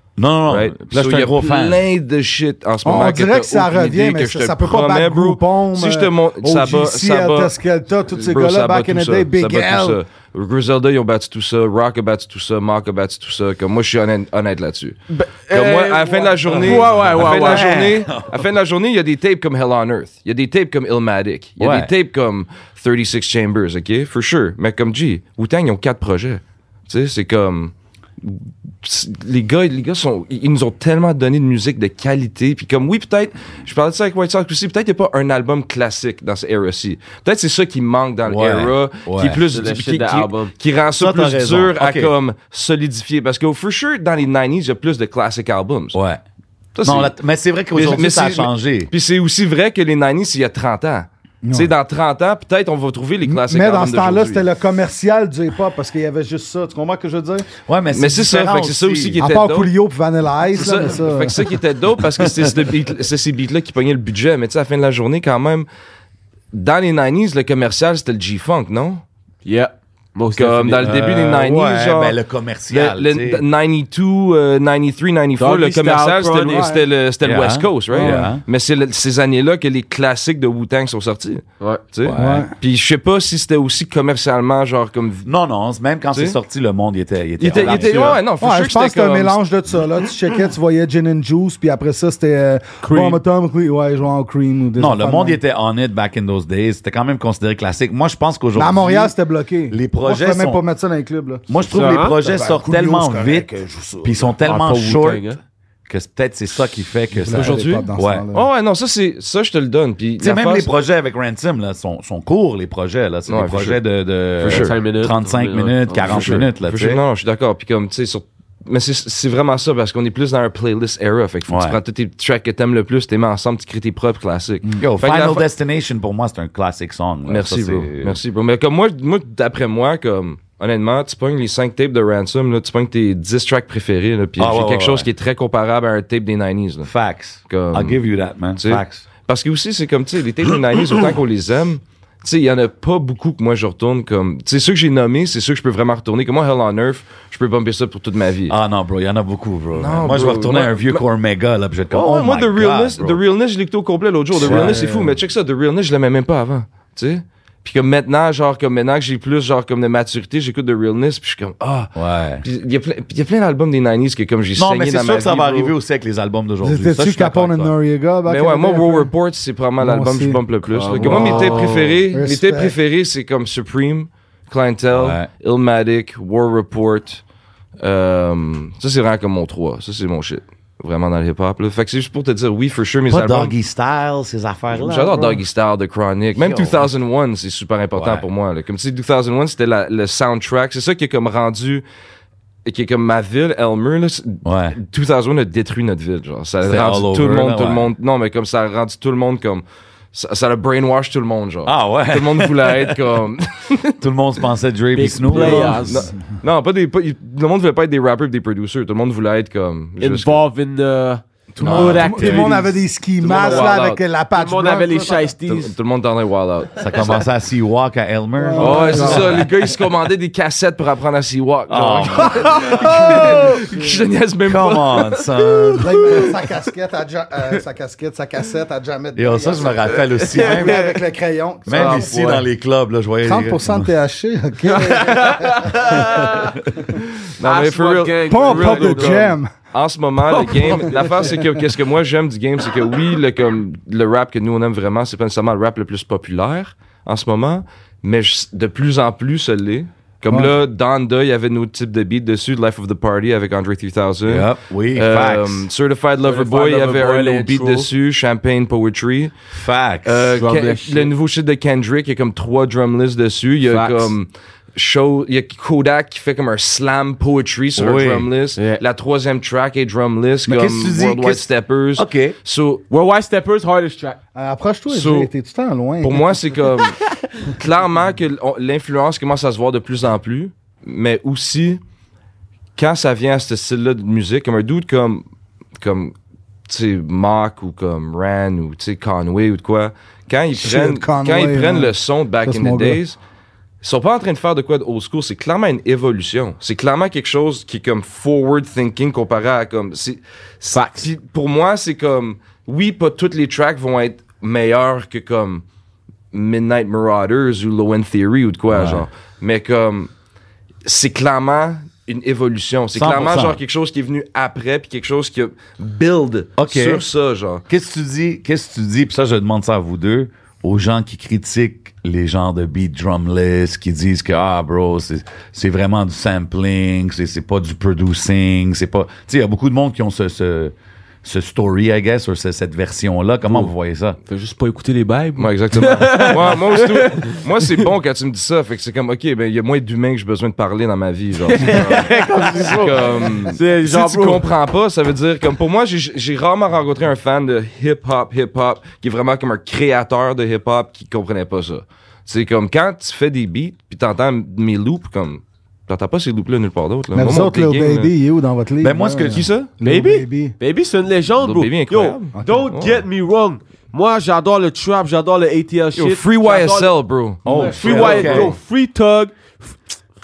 Non, non, non. Right? Là, je So, suis il y un a gros fan. plein de shit en ce On, moment. on dirait t'as que ça aucune revient, idée, mais que ça, je te ça peut pas euh, promets, battre bro. Groupon, Si je te montre, ça bat, OGC, ça bat. Teskelta, tous ces Bro, gars-là, ça bat back in tout the ça, day, Big ça bat tout L. ça. Griselda, ils ont battu tout ça. Rock a battu tout ça. Mark a battu tout ça. Comme moi, je suis honnête, honnête là-dessus. Comme moi, Eh, à la fin de la journée, Ouais, ouais, à la fin ouais, de la ouais. journée, à la fin de la journée, il y a des tapes comme Hell on Earth, il y a des tapes comme Illmatic, il y a Ouais. des tapes comme 36 Chambers, ok, for sure. Mais comme G, Wu-Tang, ils ont quatre projets. Tu sais, c'est comme c'est- les gars, les gars sont, ils ils nous ont tellement donné de musique de qualité. Puis comme oui, peut-être, je parlais de ça avec White Sox aussi. Peut-être qu'il n'y a pas un album classique dans ce era-ci. Peut-être c'est ça qui manque dans Ouais, l'era, ouais. qui est plus, C'est le qui, shit qui- d'album. qui rend Ça, ça, t'as plus raison. dur à Ok. comme solidifier. Parce que for sure, dans les 90s, il y a plus de classic albums. Ouais. non, Ça, c'est- là, mais c'est vrai qu'aujourd'hui, ça a c'est- changé. Puis c'est aussi vrai que les 90s, il y a 30 ans. Tu sais, dans 30 ans, peut-être on va trouver les classiques. Mais dans ce temps-là, c'était le commercial du hip-hop parce qu'il y avait juste ça. Tu comprends ce que je veux dire? Ouais, mais Mais c'est ça, différent fait que c'est ça aussi qui À était part dope. Coolio puis Vanilla Ice, C'est là, ça, mais ça... Fait que ça qui était dope parce que c'est ce beat- c'est ces beats-là qui pognaient le budget. Mais tu sais, à la fin de la journée, quand même, dans les 90s, le commercial, c'était le G-Funk, non? Yeah. Most Comme dans le definitely. début des Euh, 90s, ouais, genre. ben, le le, commercial. le tu sais. 92, euh, 93, 94, Doggy le commercial, Style, c'était Chronic. le, c'était le, c'était le Yeah. West Coast, right? Yeah. Mais c'est le- ces années-là que les classiques de Wu-Tang sont sortis. Ouais. Ah, Tu sais? Ouais. Puis je sais pas si c'était aussi commercialement, genre comme. Non, non, c'est- même quand Tu c'est sais? sorti, le monde, il était. Il était, Il était. il était- là-dessus, ouais, hein. non, faut Ouais, sûr je que pense que c'était c'était un comme- mélange de ça. Là, tu checkais, tu voyais Gin and Juice, puis après ça, c'était euh, Cream. Bomb Atom, Cream, ouais, jouant au Cream ou des Non, affaires le de monde, il même. était on it back in those days. C'était quand même considéré classique. Moi, je pense Mais qu'aujourd'hui. à Montréal, c'était bloqué. les Moi, projets je pouvais même sont- pas mettre ça dans les clubs. Là. Moi, je trouve Ça, les hein? projets Ben, sortent Coolio, tellement c'est correct, vite, euh, joue ça, puis ils sont tellement Ah, pas short, Wu-Tang, hein. que c'est- peut-être c'est ça qui fait que ça. Aujourd'hui? Ouais. Oh, ouais, non, ça, c'est, ça, je te le donne. Puis Tu sais, la même face- les projets avec Ransom, là, sont, sont courts, les projets, là. C'est Ouais, des for projets sure. de, de For sure. 35 minutes. 35 Ouais. minutes, Ouais. 40 For sure. minutes, là, For tu sure. sais. Non, non, je suis d'accord. Puis comme, tu sais, sur- Mais c'est, c'est vraiment ça, parce qu'on est plus dans un playlist era. Fait que, faut que Ouais. tu prends tous tes tracks que t'aimes le plus, t'es mis ensemble, tu crées tes propres classiques. Mm. Yo, Fait que la Final fa- Destination, pour moi, c'est euh, un classic song. là. Merci, Ça, bro. c'est- Merci, bro. Mais comme moi, moi d'après moi, comme Honnêtement, tu pognes les 5 tapes de Ransom, là, tu pognes tes 10 tracks préférés, là, puis Ah, j'ai ouais, quelque ouais, chose ouais. qui est très comparable à un tape des 90s. là. Facts. Comme- I'll give you that, man. Tu sais, Facts. Parce que aussi, c'est comme, tu sais, les tapes des 90s, autant qu'on les aime, tu sais, il y en a pas beaucoup que moi je retourne comme. Tu sais, ceux que j'ai nommés, c'est ceux que je peux vraiment retourner. Comme moi, Hell on Earth, je peux bumper ça pour toute ma vie. Ah non, bro, il y en a beaucoup, bro. Non, moi, je vais bro, retourner à moi- un vieux moi- core méga, là, puis je vais être Ouais, comme, ouais, oh moi, my The Realness, God, The bro. Realness, je l'ai écouté au complet l'autre jour. The Ouais. Realness, c'est fou, mais check ça, The Realness, je l'aimais même pas avant. Tu sais? Puis comme maintenant, genre, comme maintenant que j'ai plus, genre, comme de maturité, j'écoute The Realness, puis je suis comme, ah. Ouais. Puis il y a plein, puis il y a plein d'albums des 90s que comme j'ai Non, mais saigné dans c'est ma sûr que ça vie, va bro. arriver aussi avec les albums d'aujourd'hui. Ça, je C'était-tu suis d'accord Capone and avec toi. Noriega? back Mais in ouais, the moi, day, Raw un peu? Report, c'est probablement Moi l'album que aussi. je bump le plus. Ah, Fait que Moi, mes wow. tapes préférés, mes Respect. tapes préférés, c'est comme Supreme, Clientele, Ouais. Illmatic, War Report. Euh, ça, c'est vraiment comme mon 3. Ça, c'est mon shit. Vraiment dans le hip-hop. là. Fait que c'est juste pour te dire, oui, for sure, mes Pas albums. Doggy Style, ces affaires-là. J'adore bro. Doggy Star de Chronic. Même Yo. 2001, c'est super important Ouais. pour moi. là. Comme tu sais, 2001, c'était la- le soundtrack. C'est ça qui est comme rendu. Qui est comme ma ville, Elmer. Là, c'est- Ouais. 2001 a détruit notre ville. Genre. Ça C'était a rendu all tout le over, monde, là, tout le ouais. monde. Non, mais comme ça a rendu tout le monde comme. Ça, ça a brainwash tout le monde, genre. Ah ouais. Tout le monde voulait être comme. Tout le monde se pensait Dre et Big Snoop. bro. players. Non, pas des. pas- il- tout le monde voulait pas être des rappers et des producers. Tout le monde voulait être comme. juste- Involved in euh, the... Tout Ah, Tout le monde avait des ski monde masques, wild là, out. avec la Tout patch le monde blanche, avait les là. Tout, shiesties. tout le monde dans les wild out. Ça commençait à Seawalk à Elmer. genre. Ah Ouais, Ah. c'est ça. Les gars, ils se commandaient des cassettes pour apprendre à s'y walk. Oh, Je niaise même pas. come on, son. Là, il mettait sa casquette, à ja- euh, sa casquette, sa cassette à Jamet. Yo, ça, je me rappelle aussi. Bien, Même, mais avec le crayon. même Ah, ici, ouais. dans les clubs, là, je voyais... les gars- 30% THC, ok. Euh, Non, mais for real, Pas en for real, pop de comme, jam. En ce moment, le game, l'affaire, c'est que qu'est-ce que moi j'aime du game, c'est que oui, le, comme, le rap que nous on aime vraiment, c'est pas nécessairement le rap le plus populaire en ce moment, mais je- de plus en plus, ça l'est. Comme Ouais. là, Donda, il y avait nos types de beats dessus, Life of the Party avec Andre 3000. Yep, oui, Euh, facts. Certified Lover Certified Boy, il y Lover avait Boy, un no beat l'intro. dessus, Champagne Poetry. Facts. Euh, Drum Ken- list shit. le nouveau shit de Kendrick, il y a comme trois drum lists dessus. Il y a Facts. comme show, il y a Kodak qui fait comme un slam poetry sur Oui. un drum list. Yeah. La troisième track est drum list Mais comme qu'est-ce que tu dis? Worldwide Qu'est-ce- Steppers. OK. So, Worldwide Steppers, hardest track. Euh, Approche-toi, So, j'ai été tout le temps loin. pour moi, c'est comme clairement que l- on- l'influence commence à se voir de plus en plus, mais aussi quand ça vient à ce style-là de musique, comme un dude comme comme tu sais Mock ou comme Ran ou tu sais Conway ou de quoi, quand ils Shit, prennent Conway, quand ils prennent ouais. le son de back Ça, c'est in mon the gars. days, ils sont pas en train de faire de quoi de old school, c'est clairement une évolution. C'est clairement quelque chose qui est comme forward thinking comparé à comme c'est c'est- Puis pour moi, c'est comme oui, pas toutes les tracks vont être meilleures que comme Midnight Marauders ou Low End Theory ou de quoi, Ouais. genre. Mais comme, c'est clairement une évolution. C'est 100%. clairement, genre, quelque chose qui est venu après, puis quelque chose qui a build Ok. sur ça, genre. Qu'est-ce que tu dis? Qu'est-ce que tu dis? Puis ça, je demande ça à vous deux, aux gens qui critiquent les genres de beat drumless, qui disent que, ah, bro, c'est c'est vraiment du sampling, c'est- c'est pas du producing, c'est pas. Tu sais, il y a beaucoup de monde qui ont ce, ce, ce story, I guess, ou ce- cette version-là. Comment vous voyez ça? Fais juste pas écouter les bails. Moi, exactement. moi, moi, aussitôt- moi, c'est bon quand tu me dis ça. Fait que c'est comme, OK, ben, il y a moins d'humains que j'ai besoin de parler dans ma vie, genre. C'est comme... C'est genre, si tu comprends pas, ça veut dire comme pour moi, j'ai- j'ai rarement rencontré un fan de hip hop, hip hop qui est vraiment comme un créateur de hip hop qui comprenait pas ça. C'est comme quand tu fais des beats puis t'entends mes loops comme t'entends pas ces loops là nulle part d'autre. là. Mais Moi, vous mon autres, Lil digging, là- Baby, il est où dans votre livre? Ben, moi, ce que- là? qui ça Lil Baby? Baby. Baby, c'est une légende, Little bro. Baby, Yo, incroyable. don't Ouais. get me wrong. Moi, j'adore le trap, j'adore le ATL shit. Yo, free J'adore YSL, bro. Oh, le- Free YSL. Yo, free Tug.